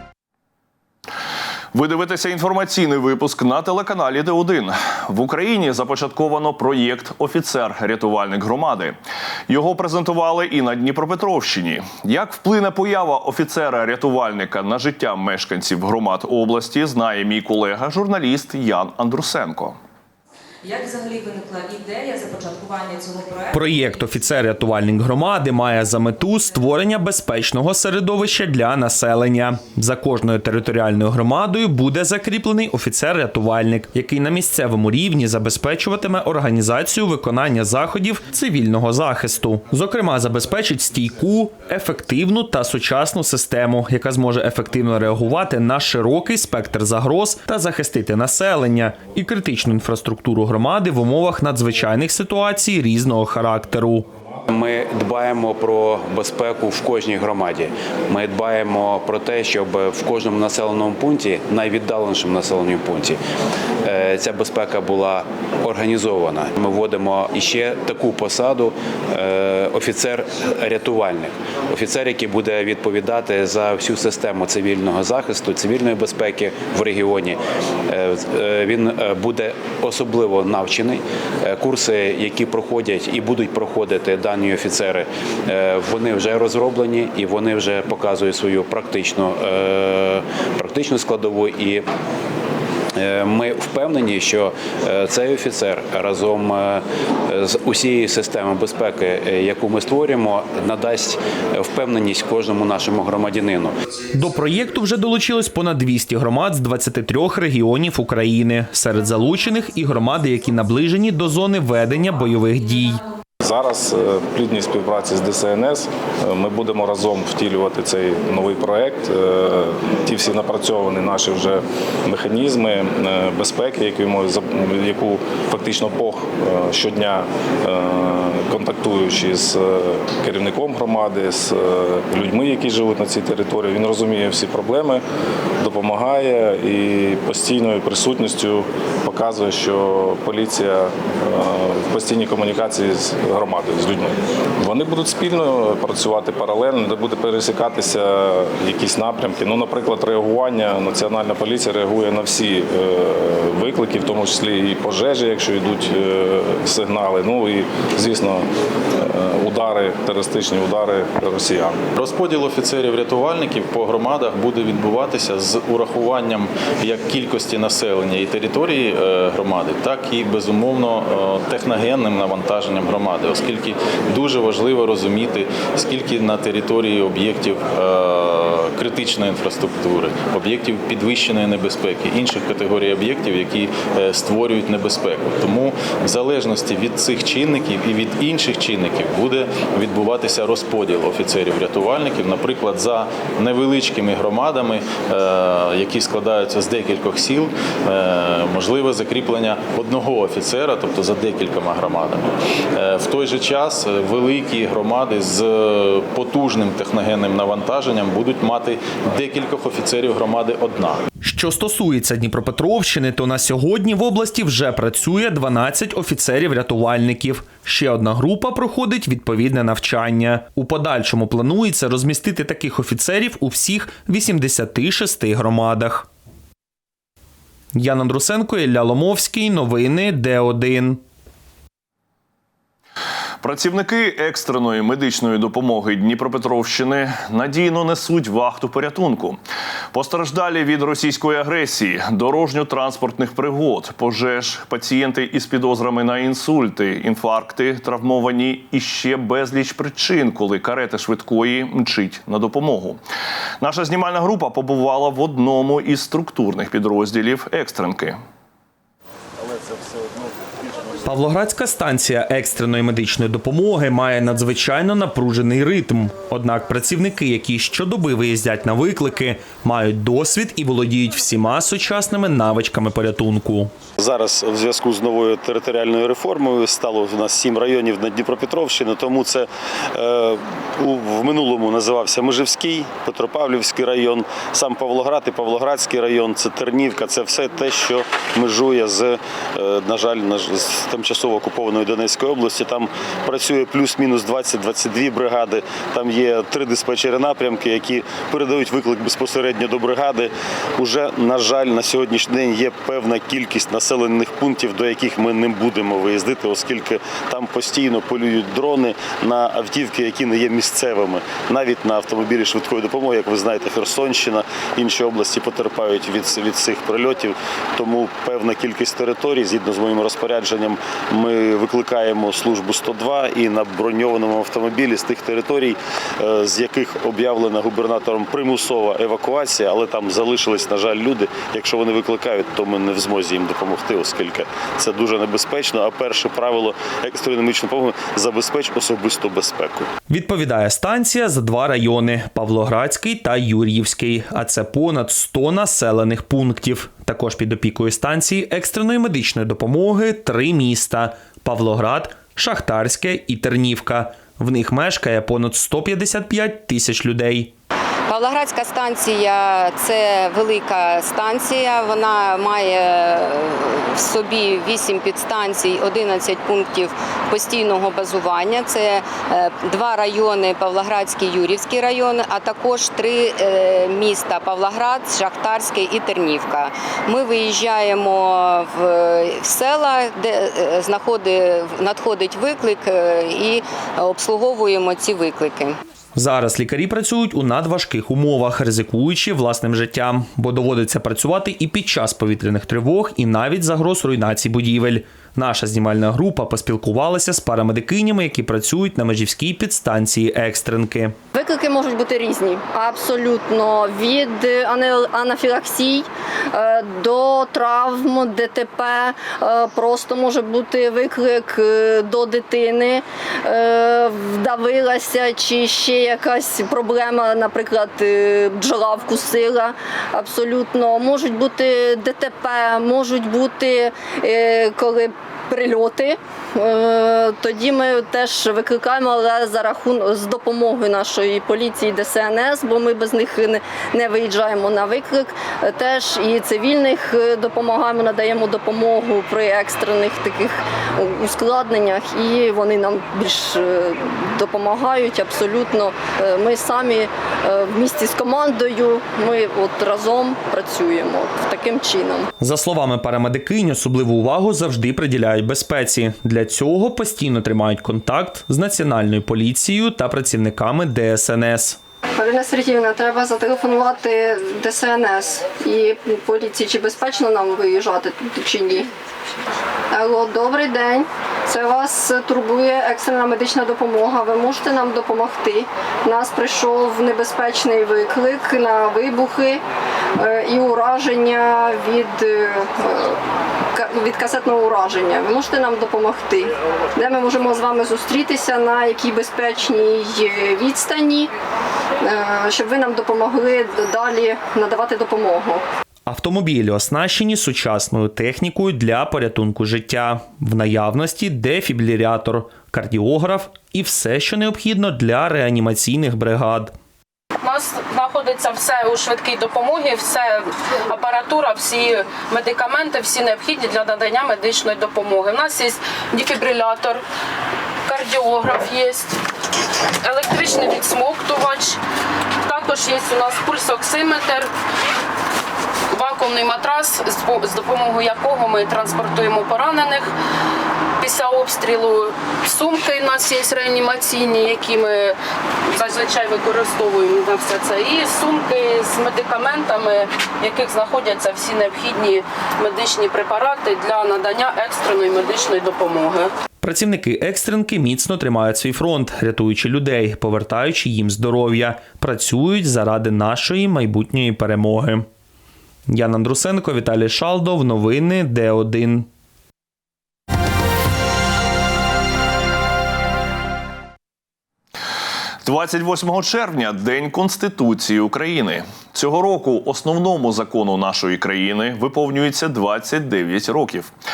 Ви дивитеся інформаційний випуск на телеканалі Д1. В Україні започатковано проєкт Офіцер-рятувальник громади. Його презентували і на Дніпропетровщині. Як вплине поява офіцера-рятувальника на життя мешканців громад області, знає мій колега, журналіст Ян Андрусенко. Як взагалі виникла ідея започаткування цього проекту? Проєкт офіцер-рятувальник громади має за мету створення безпечного середовища для населення. За кожною територіальною громадою буде закріплений офіцер-рятувальник, який на місцевому рівні забезпечуватиме організацію виконання заходів цивільного захисту. Зокрема, забезпечить стійку, ефективну та сучасну систему, яка зможе ефективно реагувати на широкий спектр загроз та захистити населення і критичну інфраструктуру громади в умовах надзвичайних ситуацій різного характеру. Ми дбаємо про безпеку в кожній громаді. Ми дбаємо про те, щоб в кожному населеному пункті, найвіддаленішому населеному пункті, е, ця безпека була організована. Ми вводимо іще таку посаду е, офіцер-рятувальник, офіцер, який буде відповідати за всю систему цивільного захисту, цивільної безпеки в регіоні. Е, Він буде особливо навчений. Курси, які проходять і будуть проходити дані офіцери, е, вони вже розроблені і вони вже показують свою практичну, е, практичну складову і Е, Ми впевнені, що цей офіцер разом з усією системою безпеки, яку ми створюємо, надасть впевненість кожному нашому громадянину. До проєкту вже долучилось понад 200 громад з 23 регіонів України. Серед залучених і громади, які наближені до зони ведення бойових дій. Зараз е, в плідній співпраці з ДСНС е, ми будемо разом втілювати цей новий проект. Е, Ті всі напрацьовані наші вже механізми безпеки, які ми яку фактично ПОГ е, щодня контактуючи з керівником громади, з людьми, які живуть на цій території. Він розуміє всі проблеми, допомагає і постійною присутністю показує, що поліція е, в постійній комунікації з громадою, з людьми. Вони будуть спільно працювати паралельно, де буде пересікатися якісь напрямки. Ну, наприклад, реагування Національна поліція реагує на всі е, виклики, в тому числі і пожежі, якщо йдуть е, сигнали. Ну і звісно, удари, терористичні удари росіян. Розподіл офіцерів-рятувальників по громадах буде відбуватися з урахуванням як кількості населення і території громади, так і безумовно е, техногенним навантаженням громади, оскільки дуже важливо розуміти, скільки на території об'єктів е, критичної інфраструктури, об'єктів підвищеної небезпеки, інших категорій об'єктів, які е, створюють небезпеку. Тому в залежності від цих чинників і від інших чинників буде відбуватися розподіл офіцерів-рятувальників, наприклад, за невеличкими громадами, е, які складаються з декількох сіл, е, можливе закріплення одного офіцера, тобто за декількома громадами. В той же час великі громади з потужним техногенним навантаженням будуть мати декількох офіцерів громади одна. Що стосується Дніпропетровщини, то на сьогодні в області вже працює 12 офіцерів-рятувальників. Ще одна група проходить відповідне навчання. У подальшому планується розмістити таких офіцерів у всіх 86 громадах. Ян Андрусенко, Ілля Ломовський. Новини Д1. Працівники екстреної медичної допомоги Дніпропетровщини надійно несуть вахту порятунку. Постраждалі від російської агресії, дорожньо-транспортних пригод, пожеж, пацієнти із підозрами на інсульти, інфаркти, травмовані і ще безліч причин, коли карета швидкої мчить на допомогу. Наша знімальна група побувала в одному із структурних підрозділів екстренки. Павлоградська станція екстреної медичної допомоги має надзвичайно напружений ритм. Однак працівники, які щодоби виїздять на виклики, мають досвід і володіють всіма сучасними навичками порятунку. Зараз в зв'язку з новою територіальною реформою стало у нас сім районів на Дніпропетровщині, тому це е, в минулому називався Межівський, Петропавлівський район, сам Павлоград і Павлоградський район, це Тернівка, це все те, що межує з, е, на жаль, з тимчасово окупованої Донецької області. Там працює плюс-мінус 20-22 бригади. Там є три диспетчери напрямки, які передають виклик безпосередньо до бригади. Уже, на жаль, на сьогоднішній день є певна кількість населених пунктів, до яких ми не будемо виїздити, оскільки там постійно полюють дрони на автівки, які не є місцевими, навіть на автомобілі швидкої допомоги, як ви знаєте, Херсонщина, інші області потерпають від, від цих прильотів. Тому певна кількість територій, згідно з моїм розпорядженням, ми викликаємо службу 102 і на броньованому автомобілі з тих територій, е, з яких об'явлена губернатором примусова евакуація, але там залишились, на жаль, люди. Якщо вони викликають, то ми не в змозі їм допомогти, оскільки це дуже небезпечно. А перше правило екстреної медичної допомоги забезпеч особисту безпеку. Відповідає станція за два райони: Павлоградський та Юр'ївський. А це понад 100 населених пунктів. Також під опікою станції екстреної медичної допомоги три міста: Павлоград, Шахтарське і Тернівка. В них мешкає понад 155 тисяч людей. Павлоградська станція це велика станція. Вона має в собі 8 підстанцій, 11 пунктів постійного базування. Це е, два райони Павлоградський, Юрівський район, а також три е, міста Павлоград, Шахтарське і Тернівка. Ми виїжджаємо в села, де е, надходить виклик е, і обслуговуємо ці виклики. Зараз лікарі працюють у надважких умовах, ризикуючи власним життям, бо доводиться працювати і під час повітряних тривог, і навіть загроз руйнації будівель. Наша знімальна група поспілкувалася з парамедикинями, які працюють на межівській підстанції екстренки. Виклики можуть бути різні, абсолютно від анафілаксій е, до травм, ДТП. е, Просто може бути виклик е, до дитини, вдавилася, чи ще якась проблема, наприклад, бджола вкусила. Абсолютно можуть бути ДТП, можуть бути коли прильоти. Е, Тоді ми теж викликаємо, але за рахунок з допомогою нашої поліції ДСНС, бо ми без них не, виїжджаємо на виклик. Теж і цивільних е, допомагаємо, надаємо допомогу при екстрених таких ускладненнях, і вони нам більш е, допомагають абсолютно. Ми самі в місті з командою. Ми от разом працюємо таким чином. За словами парамедикинь, особливу увагу завжди приділяють безпеці. Для цього постійно тримають контакт з національною поліцією та працівниками ДСНС. Марина Сергіївна, треба зателефонувати ДСНС і поліції, чи безпечно нам виїжджати тут чи ні. Алло, добрий день. Це вас турбує екстрена медична допомога. Ви можете нам допомогти. Нас прийшов небезпечний виклик на вибухи е, і ураження від, е, від касетного ураження. Ви можете нам допомогти? Де ми можемо з вами зустрітися, на якій безпечній е, відстані, щоб ви нам допомогли далі надавати допомогу. Автомобілі оснащені сучасною технікою для порятунку життя, в наявності дефібрилятор, кардіограф і все, що необхідно для реанімаційних бригад. У нас знаходиться все у швидкій допомогі, все апаратура, всі медикаменти, всі необхідні для надання медичної допомоги. У нас є дефібрилятор, кардіограф є, електричний відсмоктувач, також є у нас пульсоксиметр, вакуумний матрас, з допомогою якого ми транспортуємо поранених. Після обстрілу сумки у нас є реанімаційні, які ми зазвичай використовуємо на все це. І сумки з медикаментами, в яких знаходяться всі необхідні медичні препарати для надання екстреної медичної допомоги. Працівники екстренки міцно тримають свій фронт, рятуючи людей, повертаючи їм здоров'я, працюють заради нашої майбутньої перемоги. Ян Андрусенко, Віталій Шалдов. Новини Д1. – 28 червня День Конституції України. Цього року основному закону нашої країни виповнюється 29 років.